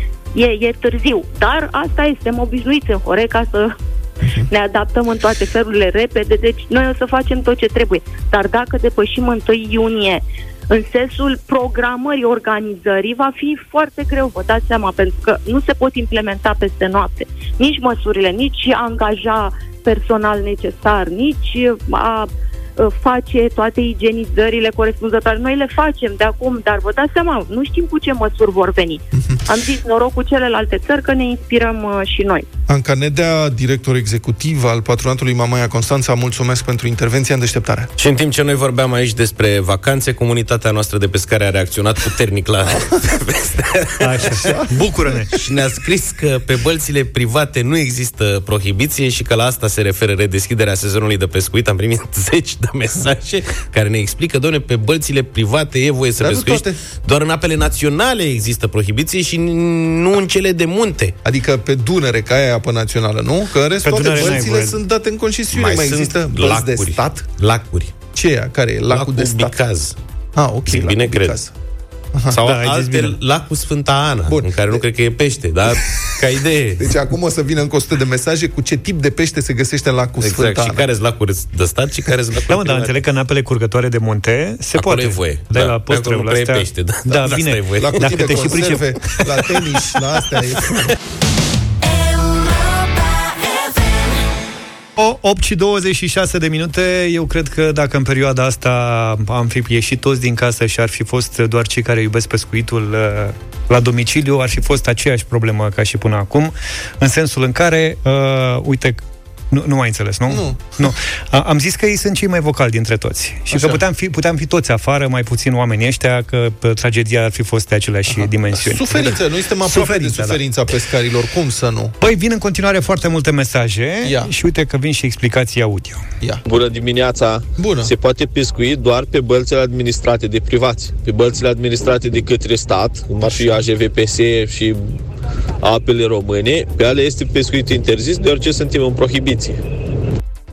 e, e târziu. Dar asta este, suntem obișnuiți în Horeca să ne adaptăm în toate felurile repede, deci noi o să facem tot ce trebuie. Dar dacă depășim 1 iunie în sensul programării, organizării, va fi foarte greu, vă dați seama, pentru că nu se pot implementa peste noapte. Nici măsurile, nici a angaja personal necesar, nici a uh, face toate igienizările corespunzătoare. Noi le facem de acum, dar vă dați seama, nu știm cu ce măsuri vor veni. Am zis noroc cu celelalte țări că ne inspirăm uh, și noi. Anca Nedea, director executiv al patronatului Mamaia Constanța, mulțumesc pentru intervenția în deșteptare. Și în timp ce noi vorbeam aici despre vacanțe, comunitatea noastră de pescare a reacționat puternic la Așa. Bucură-ne! și ne-a scris că pe bălțile private nu există prohibiție și că la asta se referă redeschiderea sezonului de pescuit. Am primit zeci de mesaje care ne explică, doamne, pe bălțile private e voie să Dar nu pescuiești. toate. Doar în apele naționale există prohibiție și nu în cele de munte. Adică pe Dunăre, ca aia e apă națională, nu? Că în rest Pe toate Dunăre n-ai bălțile voie. sunt date în concesiune. Mai, sunt există bălți de lacuri. stat? Lacuri. Ce e ea? Care e? Lacul, Lacul de stat? Bicaz. Ah, ok. Zic lacul bine, cred. Bicaz. Sau Da, da, ai zis alte, bine. lacul Sfânta Ana, Bun. în care nu cred că e pește, dar ca idee. Deci acum o să vină încă 100 de mesaje cu ce tip de pește se găsește în lacul Exact, Sfânta și Ana. care sunt lacuri de stat și care sunt lacuri Da, mă, dar private. înțeleg că în apele curgătoare de munte se Acolo poate. e voie. De Da, la pe acolo păstrău nu la prea e astea. pește, da. Da, Da, asta bine. e voie. La cutii Dacă de te și pricep. conserve, la tenis, la astea e... 8 și 26 de minute, eu cred că dacă în perioada asta am fi ieșit toți din casă și ar fi fost doar cei care iubesc pescuitul uh, la domiciliu, ar fi fost aceeași problemă ca și până acum, în sensul în care, uh, uite, nu, nu mai înțeles, nu? Nu. nu. A, am zis că ei sunt cei mai vocali dintre toți. Și Așa. că puteam fi, puteam fi toți afară, mai puțin oamenii ăștia, că uh, tragedia ar fi fost de aceleași dimensiuni. Suferință, noi suntem aproape Suferință, de da. suferința pescarilor, cum să nu? Păi vin în continuare foarte multe mesaje Ia. și uite că vin și explicații audio. Ia. Bună dimineața! Bună. Se poate pescui doar pe bălțile administrate de privați. Pe bălțile administrate de către stat, cum ar fi AJVPS și apele române, pe ale este pescuit interzis, deoarece suntem în prohibiție. Ce?